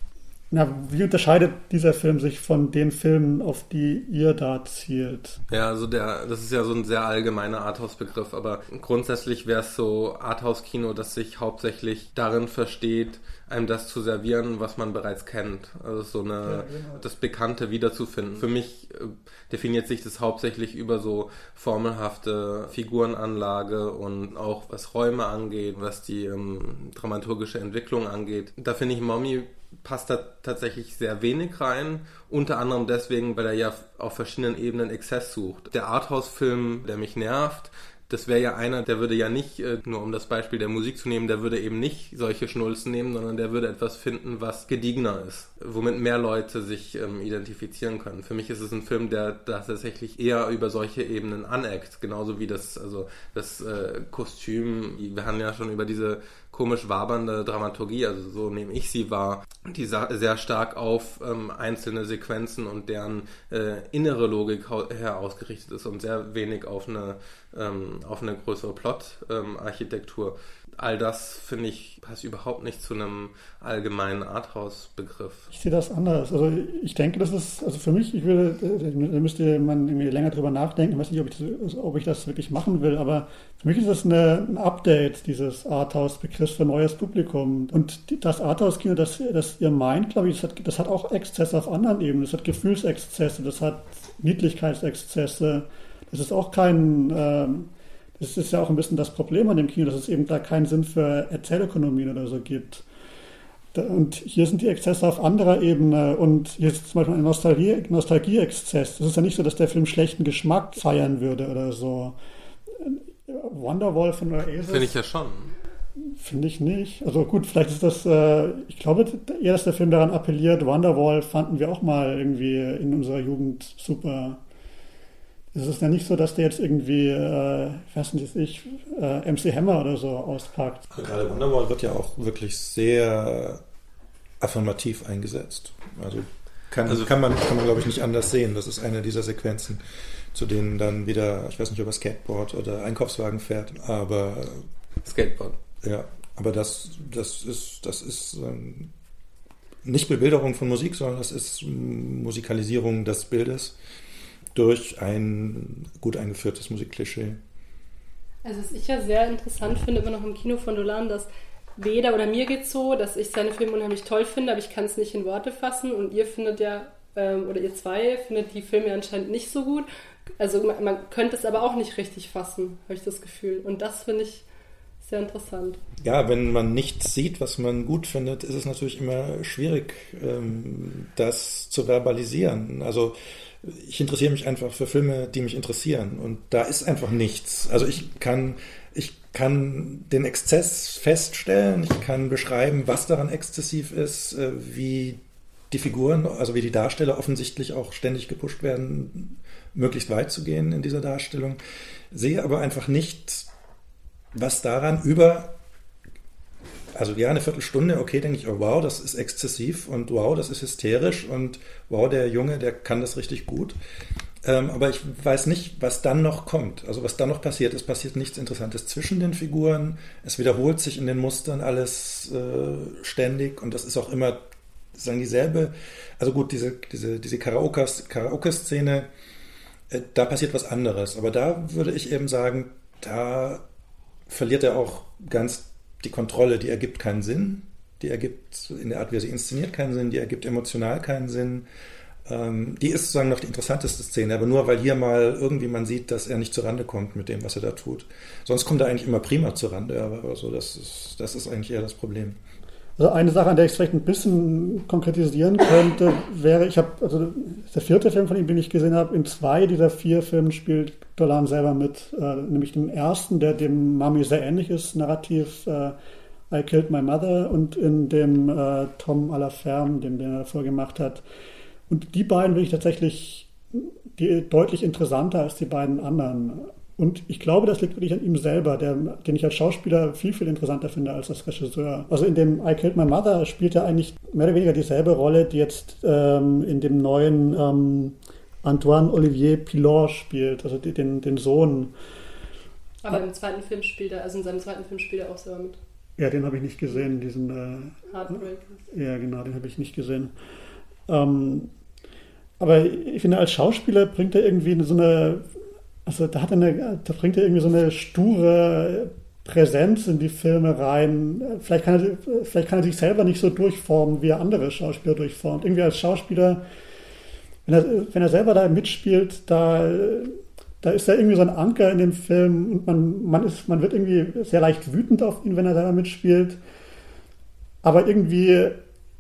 Na, wie unterscheidet dieser Film sich von den Filmen, auf die ihr da zielt? Ja, also der, das ist ja so ein sehr allgemeiner Arthouse-Begriff, aber grundsätzlich wäre es so Arthouse-Kino, das sich hauptsächlich darin versteht, einem das zu servieren, was man bereits kennt. Also so eine, ja, genau. das Bekannte wiederzufinden. Für mich äh, definiert sich das hauptsächlich über so formelhafte Figurenanlage und auch was Räume angeht, was die ähm, dramaturgische Entwicklung angeht. Da finde ich Mommy passt da tatsächlich sehr wenig rein. Unter anderem deswegen, weil er ja auf verschiedenen Ebenen Exzess sucht. Der Arthouse-Film, der mich nervt, das wäre ja einer, der würde ja nicht, äh, nur um das Beispiel der Musik zu nehmen, der würde eben nicht solche Schnulzen nehmen, sondern der würde etwas finden, was gediegener ist, womit mehr Leute sich ähm, identifizieren können. Für mich ist es ein Film, der tatsächlich eher über solche Ebenen aneckt, genauso wie das, also das äh, Kostüm, wir haben ja schon über diese komisch wabernde Dramaturgie, also so nehme ich sie wahr, die sehr stark auf ähm, einzelne Sequenzen und deren äh, innere Logik her ausgerichtet ist und sehr wenig auf eine, ähm, auf eine größere Plot-Architektur. Ähm, all das, finde ich, passt überhaupt nicht zu einem allgemeinen Arthouse-Begriff. Ich sehe das anders. Also ich denke, das ist, also für mich, ich würde, da müsste man irgendwie länger drüber nachdenken. Ich weiß nicht, ob ich, ob ich das wirklich machen will, aber für mich ist das eine, ein Update dieses Arthouse-Begriffs für neues Publikum. Und das Arthouse-Kino, das, das ihr meint, glaube ich, das hat, das hat auch Exzesse auf anderen Ebenen. Das hat Gefühlsexzesse, das hat Niedlichkeitsexzesse. Das ist auch kein... Ähm, das ist ja auch ein bisschen das Problem an dem Kino, dass es eben da keinen Sinn für Erzählökonomien oder so gibt. Und hier sind die Exzesse auf anderer Ebene und hier ist zum Beispiel ein Nostalgie, Nostalgie-Exzess. Das ist ja nicht so, dass der Film schlechten Geschmack feiern würde oder so. Wonderwall von Oasis. Finde ich ja schon. Finde ich nicht. Also gut, vielleicht ist das, äh, ich glaube eher, dass der Film daran appelliert. Wonderwall fanden wir auch mal irgendwie in unserer Jugend super. Es ist ja nicht so, dass der jetzt irgendwie, äh, ich weiß nicht, ich, äh, MC Hammer oder so auspackt. Gerade Wonderwall wird ja auch wirklich sehr affirmativ eingesetzt. Also kann, also kann man, kann man glaube ich nicht anders sehen. Das ist eine dieser Sequenzen, zu denen dann wieder, ich weiß nicht, ob er Skateboard oder Einkaufswagen fährt, aber Skateboard. Ja, aber das, das ist, das ist ähm, nicht Bebilderung von Musik, sondern das ist Musikalisierung des Bildes durch ein gut eingeführtes Musikklischee. Also was ich ja sehr interessant finde, immer noch im Kino von Dolan, dass weder oder mir geht so, dass ich seine Filme unheimlich toll finde, aber ich kann es nicht in Worte fassen und ihr findet ja, ähm, oder ihr zwei findet die Filme anscheinend nicht so gut. Also man, man könnte es aber auch nicht richtig fassen, habe ich das Gefühl. Und das finde ich sehr interessant. Ja, wenn man nicht sieht, was man gut findet, ist es natürlich immer schwierig, ähm, das zu verbalisieren. Also ich interessiere mich einfach für Filme, die mich interessieren. Und da ist einfach nichts. Also ich kann, ich kann den Exzess feststellen, ich kann beschreiben, was daran exzessiv ist, äh, wie die Figuren, also wie die Darsteller offensichtlich auch ständig gepusht werden, möglichst weit zu gehen in dieser Darstellung, sehe aber einfach nicht, was daran über also ja, eine Viertelstunde, okay, denke ich, oh, wow, das ist exzessiv und wow, das ist hysterisch und wow, der Junge, der kann das richtig gut. Ähm, aber ich weiß nicht, was dann noch kommt. Also was dann noch passiert. Es passiert nichts Interessantes zwischen den Figuren. Es wiederholt sich in den Mustern alles äh, ständig und das ist auch immer sagen dieselbe. Also gut, diese, diese, diese Karaoke-Szene, äh, da passiert was anderes. Aber da würde ich eben sagen, da verliert er auch ganz die Kontrolle, die ergibt keinen Sinn, die ergibt in der Art, wie er sie inszeniert, keinen Sinn, die ergibt emotional keinen Sinn. Ähm, die ist sozusagen noch die interessanteste Szene, aber nur weil hier mal irgendwie man sieht, dass er nicht zurande kommt mit dem, was er da tut. Sonst kommt er eigentlich immer prima zurande, aber so, das, ist, das ist eigentlich eher das Problem. Also eine Sache, an der ich es vielleicht ein bisschen konkretisieren könnte, wäre, ich habe, also der vierte Film von ihm, den ich gesehen habe, in zwei dieser vier Filmen spielt Dolan selber mit, äh, nämlich dem ersten, der dem Mami sehr ähnlich ist, narrativ äh, I Killed My Mother und in dem äh, Tom Ferme, dem den er davor gemacht hat. Und die beiden finde ich tatsächlich die, deutlich interessanter als die beiden anderen. Und ich glaube, das liegt wirklich an ihm selber, der, den ich als Schauspieler viel, viel interessanter finde als als Regisseur. Also in dem I Killed My Mother spielt er eigentlich mehr oder weniger dieselbe Rolle, die jetzt ähm, in dem neuen ähm, Antoine Olivier Pilon spielt, also den, den Sohn. Aber im zweiten Film spielt er, also in seinem zweiten Film spielt er auch selber mit. Ja, den habe ich nicht gesehen, diesen äh, Heartbreakers. Ja, genau, den habe ich nicht gesehen. Ähm, aber ich finde, als Schauspieler bringt er irgendwie so eine also da hat er eine, da bringt er irgendwie so eine sture Präsenz in die Filme rein. Vielleicht kann, er, vielleicht kann er sich selber nicht so durchformen, wie er andere Schauspieler durchformt. Irgendwie als Schauspieler, wenn er, wenn er selber da mitspielt, da, da ist er irgendwie so ein Anker in dem Film und man, man, ist, man wird irgendwie sehr leicht wütend auf ihn, wenn er da mitspielt. Aber irgendwie,